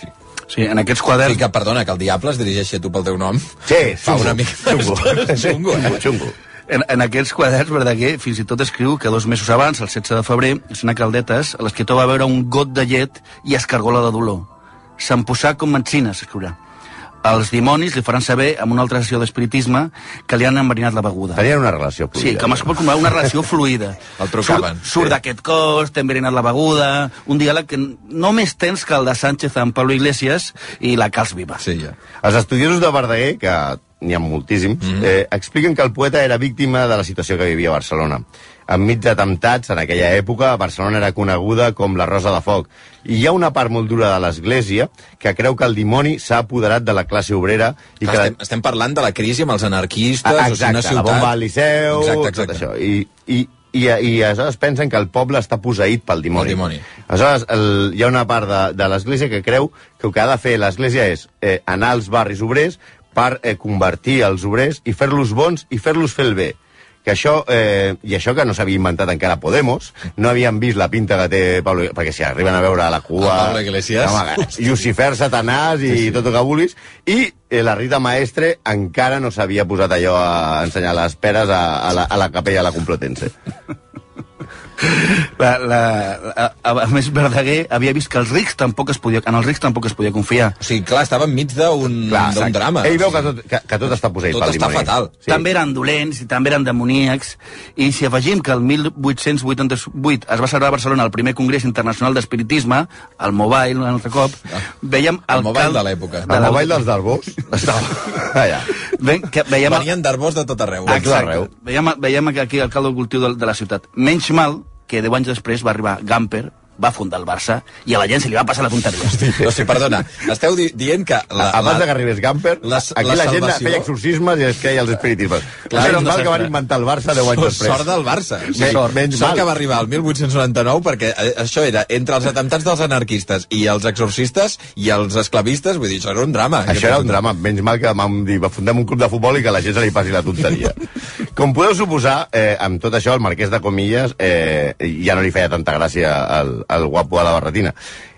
Sí, en aquests Sí, quaderns... que, perdona, que el diable es dirigeixi a tu pel teu nom. Sí, Fa una mica xungo. xungo, eh? xungo. En, en aquests quaderns, Verdaguer fins i tot escriu que dos mesos abans, el 16 de febrer, una caldetes, l'escriptor va veure un got de llet i escargola de dolor. Se'n posà com metzina, s'escriurà. Els dimonis li faran saber, amb una altra sessió d'espiritisme, que li han enverinat la beguda. Tenien una relació Sí, fluida. com es pot comprovar una relació fluida. El trucaven. Surt, surt d'aquest cos, t'ha enverinat la beguda, un diàleg que només tens que el de Sánchez amb Pablo Iglesias i la Cals Viva. Sí, ja. Els estudiosos de Verdaguer, que n'hi ha moltíssims, mm -hmm. eh, expliquen que el poeta era víctima de la situació que vivia a Barcelona. Enmig d'atemptats, en aquella època, Barcelona era coneguda com la Rosa de Foc. I hi ha una part molt dura de l'Església que creu que el dimoni s'ha apoderat de la classe obrera i Clar, que... estem, estem parlant de la crisi amb els anarquistes, Ah, o sigui, exacte, una ciutat... la bomba al Liceu, Exacte, tot exacte. això. I, i, i, I aleshores pensen que el poble està posseït pel dimoni. Pel dimoni. Aleshores, el, hi ha una part de, de l'Església que creu que el que ha de fer l'Església és eh, anar als barris obrers per eh, convertir els obrers i fer-los bons i fer-los fer el bé que això, eh, i això que no s'havia inventat encara Podemos, no havien vist la pinta que té Pablo, perquè si arriben a veure a la cua... A Pablo Iglesias. Home, Lucifer, Satanàs i sí, sí. tot el que vulguis, i eh, la Rita Maestre encara no s'havia posat allò a ensenyar les peres a, a, la, a la capella de la Complutense. La, la, a, a, a més, Verdaguer havia vist que els rics tampoc es podia, en els rics tampoc es podia confiar. O sigui, clar, estava enmig d'un d'un exacte. drama. Ell veu que tot, que, que tot està posseït Tot pel està dimoni. fatal. Sí. També eren dolents i també eren demoníacs. I si afegim que el 1888 es va celebrar a Barcelona el primer Congrés Internacional d'Espiritisme, el Mobile, un altre cop, veiem... El Mobile cal- de l'època. El mobile dels d'Arbós estava allà. Ven, que veiem, Venien d'arbós de tot arreu. Ah, tot arreu. Veiem, veiem que aquí el caldo de cultiu de, de la ciutat. Menys mal que 10 anys després va arribar Gamper, va fundar el Barça, i a la gent se li va passar la tonteria. O sigui, perdona, esteu di dient que... La, Abans de que arribés Gamper, la- aquí la la, gent salvació- feia exorcismes i es creia els espiritismes. Clar, Menys no mal sé, que van inventar el Barça 10 anys després. Sort del Barça. O sigui, Sort, menys sort mal. que va arribar al 1899 perquè eh, això era entre els atemptats dels anarquistes i els exorcistes i els esclavistes, vull dir, això era un drama. Això era un drama. Menys mal que vam dir, va fundem un club de futbol i que a la gent se li passi la tonteria. Com podeu suposar, eh, amb tot això, el marquès de Comilles eh, ja no li feia tanta gràcia al, al guapo de la barretina.